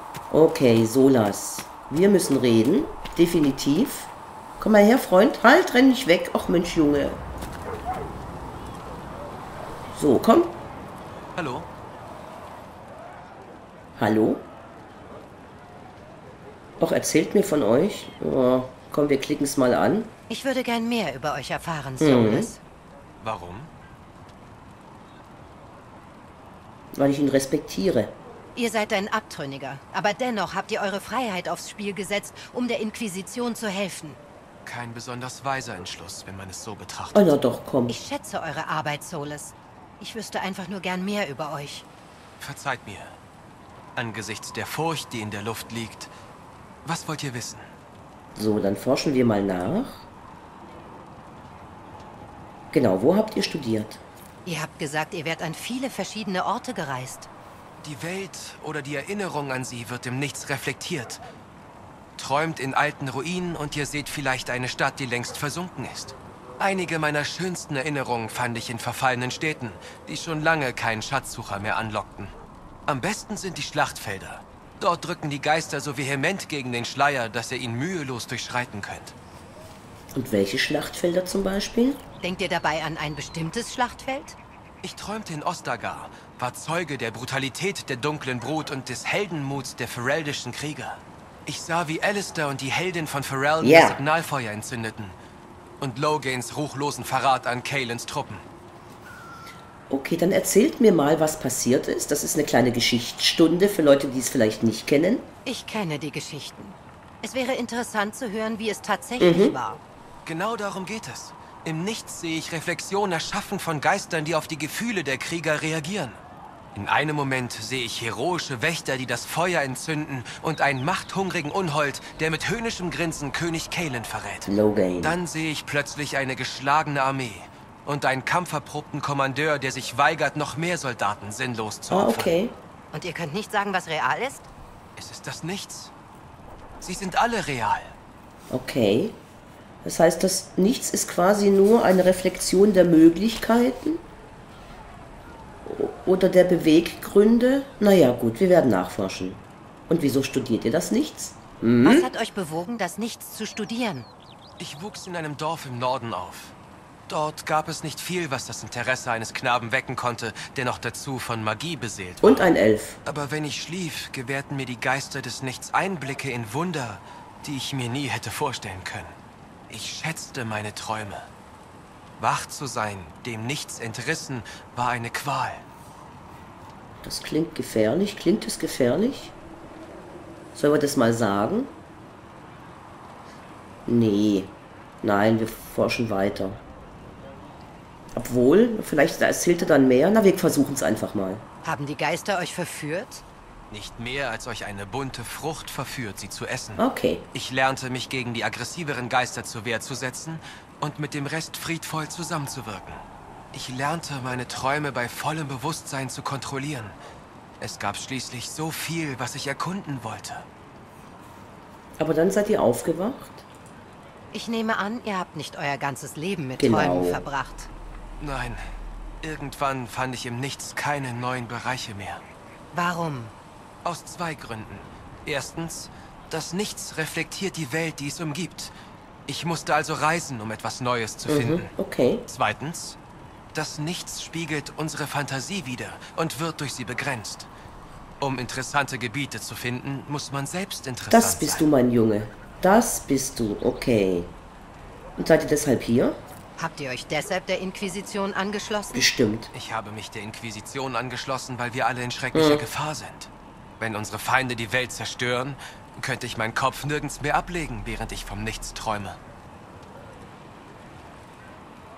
Okay, Solas. Wir müssen reden, definitiv. Komm mal her, Freund. Halt, renn nicht weg. Ach Mensch, Junge. So, komm. Hallo? Hallo? Doch, erzählt mir von euch. Oh, komm, wir klicken es mal an. Ich würde gern mehr über euch erfahren, Solus. Warum? Weil ich ihn respektiere. Ihr seid ein Abtrünniger, aber dennoch habt ihr eure Freiheit aufs Spiel gesetzt, um der Inquisition zu helfen. Kein besonders weiser Entschluss, wenn man es so betrachtet. Oh, na doch, komm. Ich schätze eure Arbeit, Solus. Ich wüsste einfach nur gern mehr über euch. Verzeiht mir. Angesichts der Furcht, die in der Luft liegt, was wollt ihr wissen? So, dann forschen wir mal nach. Genau, wo habt ihr studiert? Ihr habt gesagt, ihr wärt an viele verschiedene Orte gereist. Die Welt oder die Erinnerung an sie wird im Nichts reflektiert. Träumt in alten Ruinen und ihr seht vielleicht eine Stadt, die längst versunken ist. Einige meiner schönsten Erinnerungen fand ich in verfallenen Städten, die schon lange keinen Schatzsucher mehr anlockten. Am besten sind die Schlachtfelder. Dort drücken die Geister so vehement gegen den Schleier, dass ihr ihn mühelos durchschreiten könnt. Und welche Schlachtfelder zum Beispiel? Denkt ihr dabei an ein bestimmtes Schlachtfeld? Ich träumte in Ostagar, war Zeuge der Brutalität der dunklen Brut und des Heldenmuts der Fereldischen Krieger. Ich sah, wie Alistair und die Heldin von Ferelden Ja. das Signalfeuer entzündeten. Und Logains ruchlosen Verrat an Kalens Truppen. Okay, dann erzählt mir mal, was passiert ist. Das ist eine kleine Geschichtsstunde für Leute, die es vielleicht nicht kennen. Ich kenne die Geschichten. Es wäre interessant zu hören, wie es tatsächlich war. Genau darum geht es. Im Nichts sehe ich Reflexionen erschaffen von Geistern, die auf die Gefühle der Krieger reagieren. In einem Moment sehe ich heroische Wächter, die das Feuer entzünden und einen machthungrigen Unhold, der mit höhnischem Grinsen König Kalen verrät. Logain. Dann sehe ich plötzlich eine geschlagene Armee und einen kampferprobten Kommandeur, der sich weigert, noch mehr Soldaten sinnlos zu Ah, opfern. okay. Und ihr könnt nicht sagen, was real ist? Es ist das Nichts. Sie sind alle real. Okay. Das heißt, das Nichts ist quasi nur eine Reflexion der Möglichkeiten oder der Beweggründe. Naja, gut, wir werden nachforschen. Und wieso studiert ihr das Nichts? Was hat euch bewogen, das Nichts zu studieren? Ich wuchs in einem Dorf im Norden auf. Dort gab es nicht viel, was das Interesse eines Knaben wecken konnte, der noch dazu von Magie beseelt war. Und ein Elf. Aber wenn ich schlief, gewährten mir die Geister des Nichts Einblicke in Wunder, die ich mir nie hätte vorstellen können. Ich schätzte meine Träume. Wach zu sein, dem Nichts entrissen, war eine Qual. Das klingt gefährlich. Klingt es gefährlich? Sollen wir das mal sagen? Nee. Nein, wir forschen weiter. Obwohl, vielleicht erzählt er dann mehr. Na, wir versuchen es einfach mal. Haben die Geister euch verführt? Nicht mehr, als euch eine bunte Frucht verführt, sie zu essen. Okay. Ich lernte, mich gegen die aggressiveren Geister zur Wehr zu setzen und mit dem Rest friedvoll zusammenzuwirken. Ich lernte, meine Träume bei vollem Bewusstsein zu kontrollieren. Es gab schließlich so viel, was ich erkunden wollte. Aber dann seid ihr aufgewacht? Ich nehme an, ihr habt nicht euer ganzes Leben mit Genau. Träumen verbracht. Nein, irgendwann fand ich im Nichts keine neuen Bereiche mehr. Warum? Aus zwei Gründen. Erstens, das Nichts reflektiert die Welt, die es umgibt. Ich musste also reisen, um etwas Neues zu finden. Mhm, okay. Zweitens, das Nichts spiegelt unsere Fantasie wider und wird durch sie begrenzt. Um interessante Gebiete zu finden, muss man selbst interessant Das bist du, sein. mein Junge. Das bist du. Okay. Und seid ihr deshalb hier? Habt ihr euch deshalb der Inquisition angeschlossen? Bestimmt. Ich habe mich der Inquisition angeschlossen, weil wir alle in schrecklicher Gefahr sind. Wenn unsere Feinde die Welt zerstören, könnte ich meinen Kopf nirgends mehr ablegen, während ich vom Nichts träume.